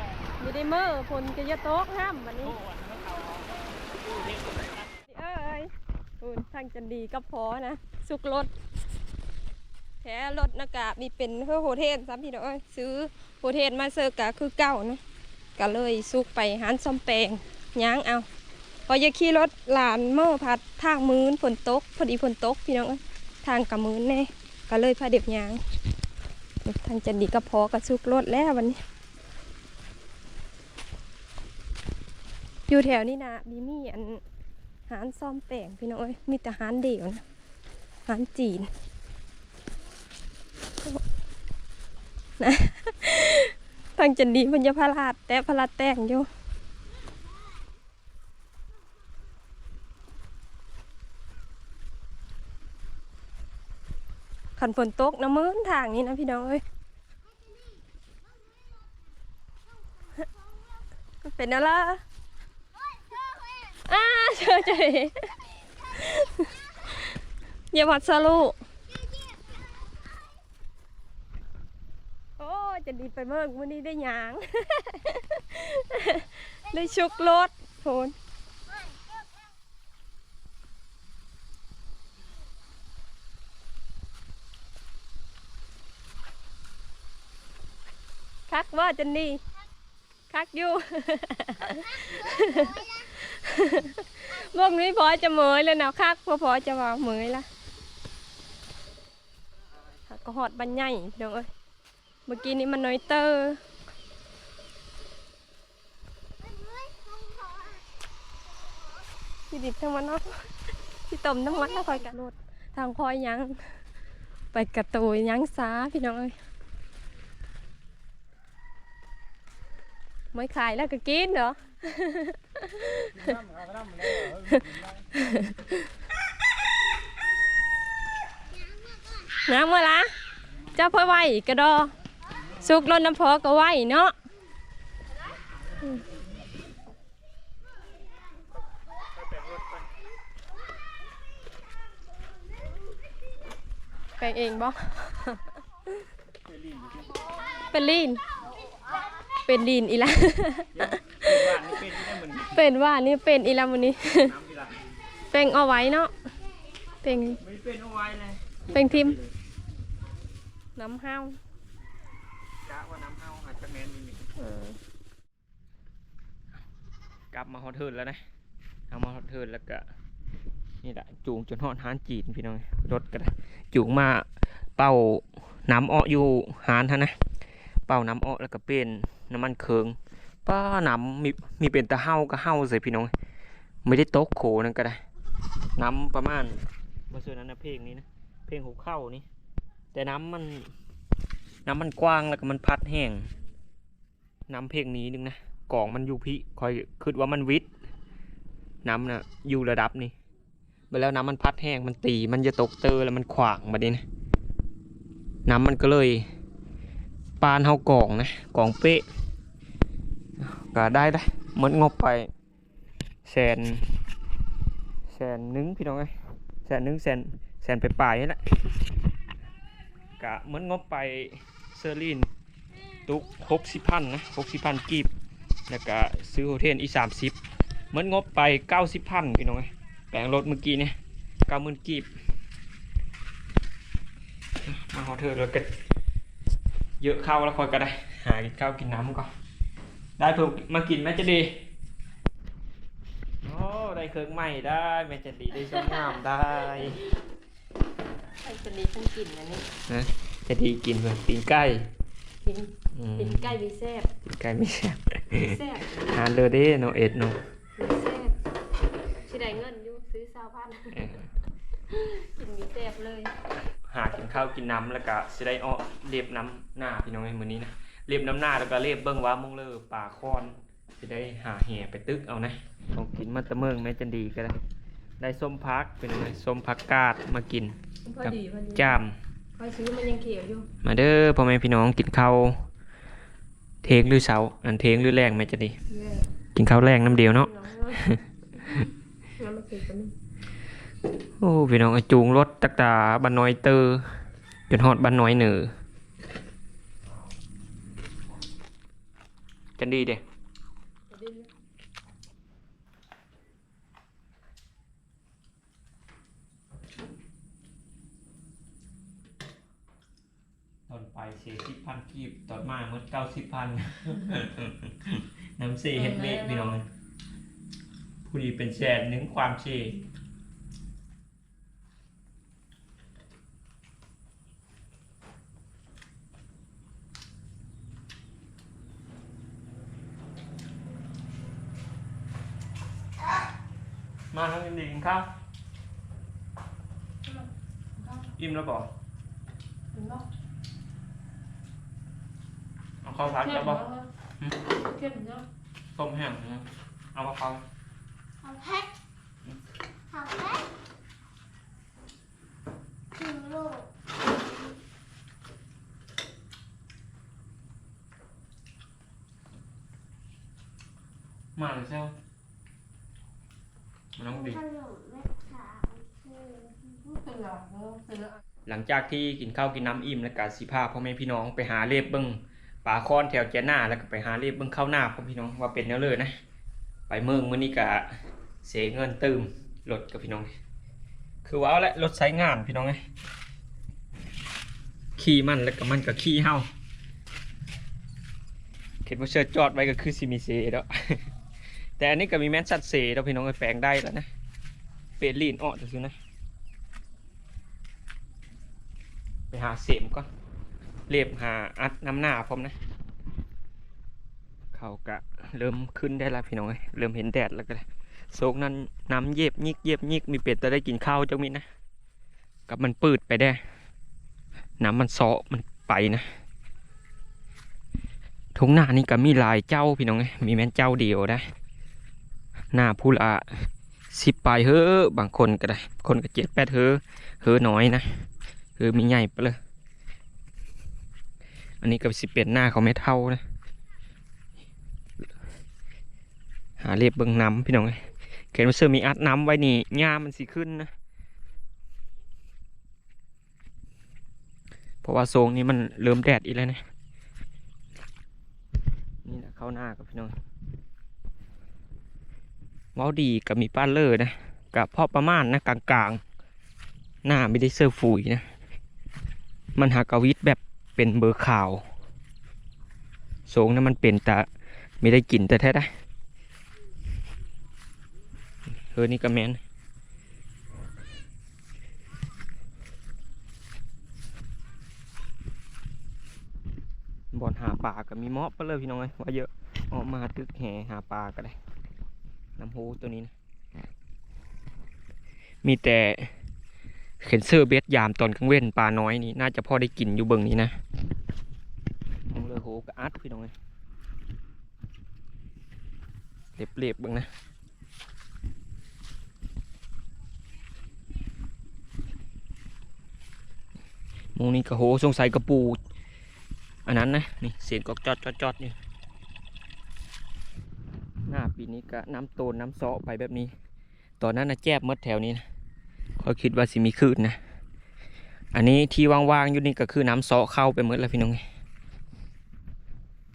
มีได้เมื่อฝนก็จะตกห้ามวันนี้เอ้ยอุ่นทางจันดีก็พอนะ สุกรถแถรถนากามีเป็นเพื่อโฮเทลซ้ำพี่น้องเอ้ยซื้อโฮเทลมาเซอร์กะคือเก่านะก็เลยสุกไปหันซ่อมแปลงย้างเอา พอจะขี่รถหลานเมื่อพัดทางมืนฝนตกพอดีฝนตกพี่น้องทางกับมืนแน่ก็เลยพาเด็บยางทางจันดีก็พอกับสุกรถแล้ววันนี้ อยู่แถวนี้นะมีมีอันหารซ่อมแปลงพี่น้องมีแต่หารเดี่ยวนะหารจีนนะทางจันดีมันจะพลาดแต่พลาดแต่งอยู่ ขันฝนตกน้ำมืนทางนี้นะพี่น้องเอ้ยเป็นอะไรอ่าเจอเจออย่าพัดสลูกโอ้จะดีไปเมื่อวันนี้ได้ยาง ได้ชุกรถโทน คักว่า จันนี่คักอยู่พวกนี้พอจะเหมยแล้วนะคักพอพอจะว่าเหมยละก็หอดบันใหญ่พี่น้องเอ้ยเมื่อกี้นี้มันน้อยเตอร์ที่ดิบทั้งวันเนาะที่ต้มทั้งวันแล้วคอยกันรถทางคอยยัง ไปกระตุยยังสาพี่น้องเอ้ย ไม่ขายแล้วก็กินเหรอน้ำเมาละเจ้าพ่อไหวกระดอสุกรนน้ำพอก็ไหวเนาะอืมแปลงเองบ่เป็นลีน เป็นลีนอีละเป็นว่านี่เป็นอีละมันนี้เป็นเอาไว้เนาะเป็นไม่เป็นเอาไว้เลยเป็นทิมน้ำห้าวกะว่าน้ำเฮาอาจจะแมนนี่เออกลับมาฮอตเทิร์นแล้วนะเอามาฮอตเทิร์นแล้วก็นี่แหละจูงจนฮอดฮานจีนพี่น้องรถก็ได้จูงมาเป่าน้ำอ้ออยู่ฮานท่านนะ เป่าน้ำอ้อแล้วก็เป็นน้ำมันเคืองป้าน้ำมีมีเป็นตะเฮาก็เฮาใส่พี่น้อง ไม่ได้ตกโขนั่นก็ได้ น้ำประมาณเมื่อส่วนนั้นนะเพลงนี้นะเพลงหูเข้านี่ แต่น้ำมัน น้ำมันกว้างแล้วก็มันพัดแห้งน้ำเพลงนี้นึงนะกล่องมันอยู่พี่คอยคิดว่ามันวิทน้ำนะอยู่ระดับนี้ไปแล้วน้ำมันพัดแห้งมันตีมันจะตกเตอแล้วมันขวางมาดินะน้ำมันก็เลย ปานเฮากล่องนะกล่องเป๊ะก็ได้ได้เหมือนงบไปแสนแสนหนึ่งพี่น้องเอ้ยแสนหนึ่งแสนแสนไปปลายนี่แหละกะเหมือนงบไปเซอร์ลินตุกหกสิบพันนะหกสิบพันกีบแล้วก็ซื้อโฮเทลอีสามสิบเหมือนงบไปเก้าสิบพันพี่น้องเอ้ยแปลงรถเมื่อกี้เนี่ยเก้าหมื่นกีบมาโฮเทลแล้วก็ เยอะเข้าแล้วคอยก็ได้ หากินข้าวกินน้ำก่อนได้เพิ่มมากินแม่จะดีโอ้ได้เครื่องใหม่ได้แม่จะดีได้ส้มงามได้ไอ้จะดีทั้งกลิ่นอันนี้นะจะดีกินเพิ่มปีนไก่กินอืมเป็นไก่มีแซ่บปีนไก่ไม่แซ่บแซ่บหาเลยเด้โนเอ็ดโนมีแซ่บสิได้เงินอยู่ซื้อซาวพันเออกินมีแซ่บเลย หากินข้าวกินน้ำแล้วก็สิได้อ้อเรียบน้ำหน้าพี่น้องไอ้มือนี้นะเรียบน้ำหน้าแล้วก็เรียบเบิ้งว่ามุงเลอป่าคอนจะได้หาแห่ไปตึกเอานะของกินมาแตะเมืองแม่จันดีก็ได้ได้ส้มพักเป็นไงส้มพักกาดมากินพอดีพอดีจามพอซื้อมันยังเขียวอยู่มาเด้อพ่อแม่พี่น้องกินข้าวเทงหรือเสาอันเทงหรือแรงแม่จันดีแม่กินข้าวแรงน้ำเดียวเนาะ น้องน้ำมันคือกันนึง โอ้พี่น้องอะจูงรถตักตาบันน้อยเตอร์จนฮอดบันน้อยเหนือจันดีเด้ตอนไปเสียสิบพันกีบตอนมาเมื่อเก้าสิบพันน้ำเซเฮ็ดเละพี่น้องผู้ดีเป็นแสนหนึ่งความเซ มาทำกินดีกินข้าวอิ่มแล้วบอกเอาข้าวผัดแล้วบอกเข้มเนาะต้มแห้งนะเอามาเข้าเอาแพ็คเอาแพ็คถึงลูกมาเลยเช้ามั นต้องดี ขนมแม่ขาวคือเป็นหลอกเนาะเป็นหลอกหลังจากที่กินข้าวกินน้ำอิ่มแล้วก็สิพาพ่อแม่พี่น้องไปหาเล็บเบิ้งป่าคอนแถวเจยหน้าแล้วก็ไปหาเล็บเบิ้งข้าวหน้าพ่อพี่น้องว่าเป็นแนวเลยนะ ไปเมืองมื้อนี้ก็เสียเงินเติมรถกับพี่น้อง คือว้าวและรถใช้งานพี่น้องไงขี่มันแล้วก็มันก็ขี่เฮาเข็นมาเชิดจอดไว้ก็คือซิมีเซแล้ว แต่อันนี้ก็มีแมนซัดเซแล้วพี่น้องก็แปลงได้แล้วนะเปลี่ยนลีนออกจะซื้อนะ ไปหาเสมก่อนเรียบหาอัดน้ำหน้าพร้อมนะ เขากะเริ่มขึ้นได้แล้วพี่น้องเอ้ยเริ่มเห็นแดดแล้วก็ได้โศกนั้นน้ำเย็บยิกเย็บยิกมีเป็ดจะได้กินข้าวจังมินนะกับมันปืดไปได้น้ำมันเสาะมันไปนะทงหน้านี่ก็มีลายเจ้าพี่น้องมีแม่นเจ้าเดียวได้ หน้าผู้ละสิบปลายเฮ้อบางคนก็ได้ คนก็เจ็ดแปดเฮ้อเฮ้อน้อยนะเฮ้อมีใหญ่ไปเลย อันนี้ก็สิเป็นหน้าเขาไม่เท่านะ หาเรียบเบิ่งน้ำพี่น้องเอ้ยเขียนว่าเสื้อมีอัดน้ำไว้นี่หญ้ามันสิขึ้นนะเพราะว่าโซงนี้มันเริ่มแดดอีกแล้วนะ นี่แหละเข้าหน้ากับพี่น้อง เว้าดีกับมีป้านเลอร์นะกับพ่อประมาณนะกลางๆ หน้าไม่ได้เสื้อฝุ่ยนะ มันหากวิทแบบเป็นเบอร์ขาวโซงนั้นมันเป็นแต่ไม่ได้กลิ่นแต่แท้ได้เออนี่ก็แมนบอนหาปลาก็มีเมาะไปเลยพี่น้องเอ้ยว่าเยอะออกมาตึกแห่หาปลาก็ได้ น้ำโฮตัวนี้นะมีแต่เข็นเซอร์เบสยามตอนกลางเว้นปลาน้อยนี่น่าจะพอได้กินอยู่เบิ่งนี้นะมองเลยโหก็อัดพี่น้องเอ้ยเรียบเบิ่งนะหมงนี้กระโหสงสัยกระปู อันนั้นนะนี่เสียงกอกจอดจอดจอดนี่ ปีนี้ก็น้ำโตนน้ำซาะไปแบบนี้ ตอนนั้นนะแจบมดแถวนี้นะเขาคิดว่าสิมีคลื่นนะ อันนี้ที่ว่างๆอยู่นี่ก็คือน้ำซาะเข้าไปมดแล้วพี่น้อง